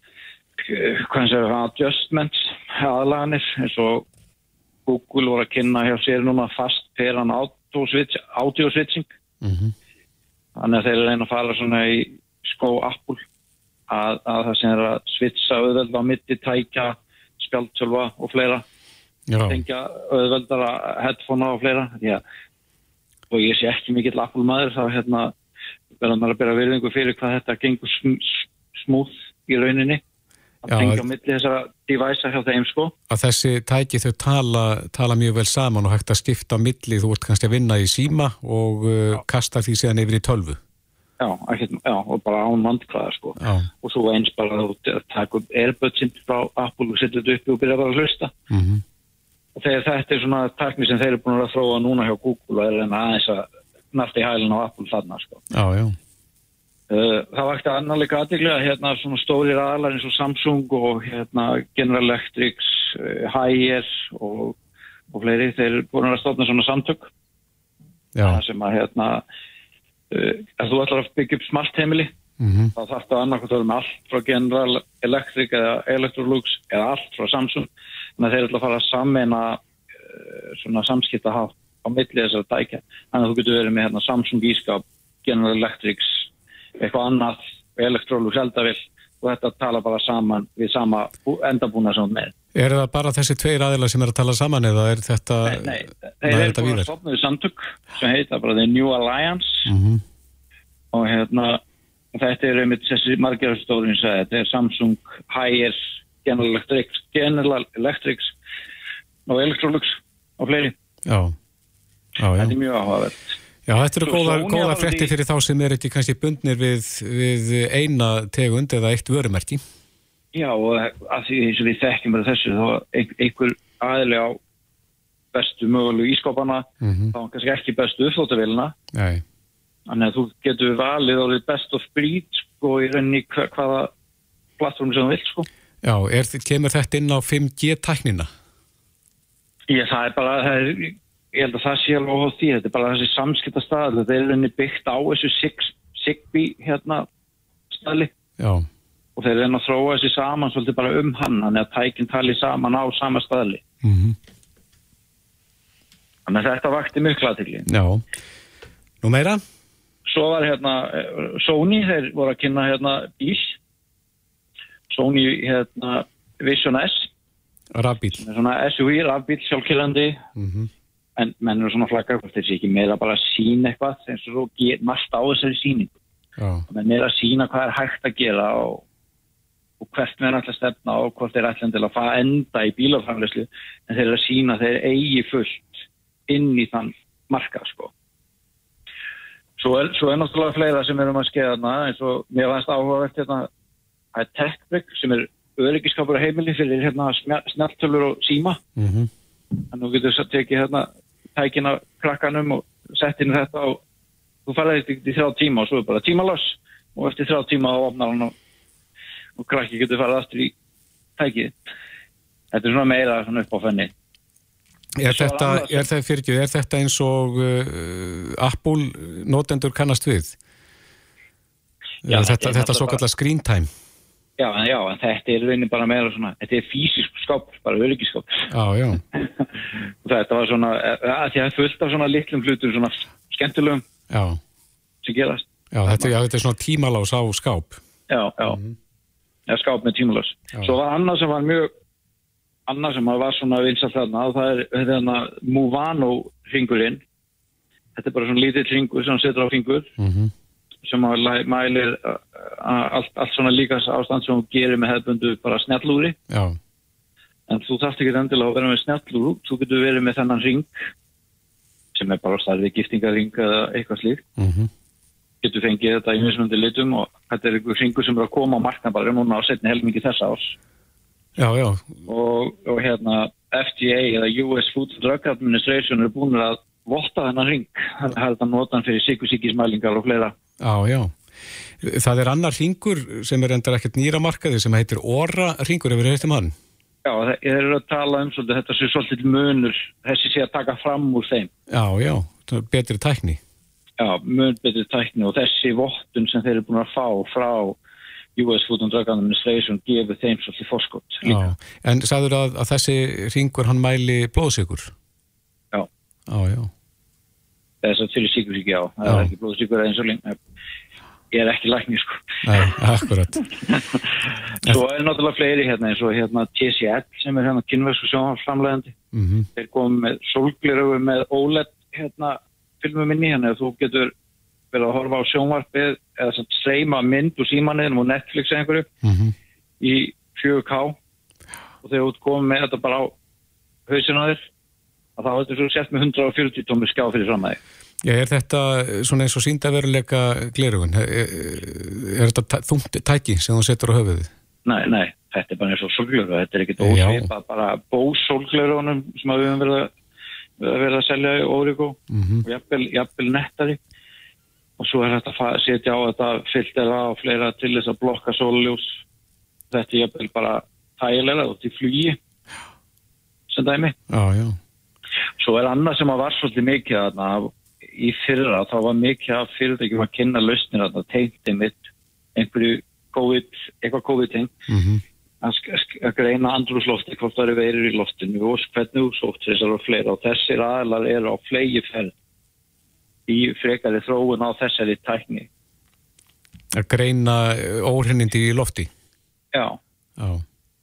hvað sem er adjustments aðlaganir eins og Google voru að kynna hjá sér núna fast peran audio switching. Mm -hmm. þannig að þeir reyna að fara svona í skó Apple að, að það sem er að switcha auðveld á mitti, tækja spjaltölva og fleira tengja auðveldara headphonea og fleira Já. og ég sé ekki mikill Apple maður þá hérna verður maður að byrja virðingu fyrir hvað þetta gengur sm smúð í rauninni að tengja á milli þessara device hjá þeim sko. Að þessi tæki þau tala, tala mjög vel saman og hægt að skipta á milli, þú ert kannski að vinna í síma og uh, kasta því síðan yfir í tölvu. Já, ekki, já og bara án vandkvæða sko. Já. Og svo eins bara að taka upp airbudsinn frá Apple og setja þetta upp og byrja bara að hlusta. Mm -hmm. Og þegar þetta er svona takmi sem þeir eru búin að þróa núna hjá Google og er aðeins að narta í hælun á Apple þarna sko. Já. Uh, það vakti annarleika aðdeglega hérna svona stórir aðlar eins og Samsung og hérna General Electric, uh, Haier og, og fleiri, þeir eru búin að stofna svona samtök sem að hérna að þú ætlar að byggja upp smart heimili mm -hmm. þá þarf það annarkvæmt með allt frá General Electric eða Electrolux eða allt frá Samsung þannig að þeir ætla að fara að sammeina svona samskipta á millið þessar dækja þannig að þú getur verið með hérna, Samsung ískap General Electrics eitthvað annað elektrólug seldavill og þetta tala bara saman við sama endabúna sem með. Er það bara þessi tveir aðila sem er að tala saman eða er þetta Nei, nei þeir eru búin að stopna við samtök sem heita bara The New Alliance mm -hmm. og hérna þetta er einmitt þessi margjörðstórin þetta er Samsung, Haier General Electric, General Electric og Electrolux og fleiri. Já. Já, já. Þetta er mjög áhugavert. Já, þetta eru góða, góða frétti fyrir þá sem er ekki kannski bundnir við, við eina tegund eða eitt vörumerki. Já, og að því eins og við þekkjum bara þessu, þá einhver aðli á bestu mögulegu ískopana, mm -hmm. þá kannski ekki bestu uppþóttavilna. Nei. Þannig að þú getur valið árið best of breed, sko, í rauninni hvaða plattform sem þú vilt, sko. Já, er, kemur þetta inn á 5G-tæknina? Já, það er bara, það er ég held að það sé alveg á því, þetta er bara þessi samskipta stað, þetta er henni byggt á þessu Sigby hérna staðli Já. Og þeir reyna að þróa þessi saman svolítið bara um hann, þannig að tækinn tali saman á sama staðli. Mm -hmm. þannig að þetta vakti mjög aðtækli Já, nú meira? Svo var hérna Sony, þeir voru að kynna hérna bíl. Sony hérna Vision S. Svona SUV, rafbíl, sjálfkillandi mm -hmm en menn eru svona flaggar hvort þessi ekki meira bara að sína eitthvað eins og þú get margt á þessari síningu menn er að sína hvað er hægt að gera og, og hvert með er alltaf stefna og hvort er alltaf til að fara enda í bílaframlegslu en þeir eru að sína þeir eigi fullt inn í þann marka sko svo er, svo er náttúrulega fleira sem erum að skeiða þarna eins og mér varst áhugavert hérna að TechBrick sem er öryggiskapur heimili fyrir hérna snartölur og síma mm -hmm. að þú getur svo tekið hérna tækin af krakkanum og sett inn þetta og þú farið þetta í þrjá tíma og svo er bara tímaloss og eftir þrjá tíma þá opnar hann og, og krakki getur farið aftur í tækið. Þetta er svona meira svona upp á fenni. Er þetta, er, þetta, fyrir, er þetta eins og uh, Apple notendur kannast við? Já, þetta þetta svo kallar screen time? Já, en, já, en þetta er raunin bara meira svona, þetta er fysisk skáp, bara öryggiskáp. Já, já. þetta var svona, því að það er fullt af svona litlum hlutum, svona skemmtilegum já. sem gerast. Já, þetta, já, þetta er svona tímalás á skáp. Já, já. Mm -hmm. Já, skáp með tímalás. Já. Svo var annað sem var mjög, annað sem var svona vinsalt þarna, og það er þetta Muvano ringurinn. Þetta er bara svona lítill ringur sem setur á fingur. Mhm. Mm sem mælir allt, allt svona líkas ástand sem hún gerir með hefðbundu bara snjallúri Já. en þú þarfst ekki endilega að vera með snjallúru þú getur verið með þennan ring sem er bara starfið giftingaring eða eitthvað slíkt mm -hmm. Getur fengið þetta í mismundi litum og þetta er einhver ringur sem er að koma á markna bara núna á setni helmingi þessa árs Já, já og, og hérna FDA eða US Food and Drug Administration er búin að votta þennan ring. Það er þetta notan fyrir síkusíkismælingar og fleira. Já, já. Það er annar ringur sem er endar ekkert nýra markaði sem heitir Óra ringur, ef við hefum hann. Já, það er að tala um svolítið, þetta sé svolítið munur, þessi sé að taka fram úr þeim. Já, já, betri tækni. Já, mun betri tækni og þessi vottun sem þeir eru búin að fá frá US Food and Drug Administration gefur þeim svolítið fórskott. En sagður að, að þessi ringur hann mæli blóðsíkur? Já. Já, já. Þess að fyrir síkursíki, já. Það er ekki blóðsíkur eins og lengi ég er ekki lækni sko Nei, akkurat Svo er náttúrulega fleiri hérna eins og hérna TCL sem er hérna kynversku sjónframlegandi mm -hmm. þeir komið með solgliröfu með OLED hérna filmuminni hérna þú getur verið að horfa á sjónvarpið eða svona streyma mynd úr símanniðnum og Netflix eða einhverju mm -hmm. í 4K og þegar þú komið með þetta bara á hausinu að þér að er þetta svo sett með 140 tómi skjá fyrir framæði Já, er þetta svona eins og síndaveruleika glerugun? Er, er þetta þungt tæki sem þú setur á höfuðið? Nei, nei, þetta er bara eins og solgleru, þetta er ekkit ósvipa, bara bósolglerunum sem við höfum verið, verið að selja í Órygó mm -hmm. og jafnvel, jafnvel nettari. Og svo er þetta að setja á þetta filtera og fleira til þess að blokka sóljós þetta er jafnvel bara þægilega út í flugi sem dæmi. Já, já. Svo er annað sem að var svolítið mikið að í fyrra þá var mikið af fyrirtækjum að kynna lausnir að það tegnti mitt einhverju COVID, eitthvað COVID-ting mm -hmm. Að greina andrúslofti hvort það eru verið í loftinu og hvernig úrsótt þessar og fleira og þessir aðlar eru á flegi ferð í frekari þróun á þessari tækni Að greina óhrennindi í lofti? Já. Já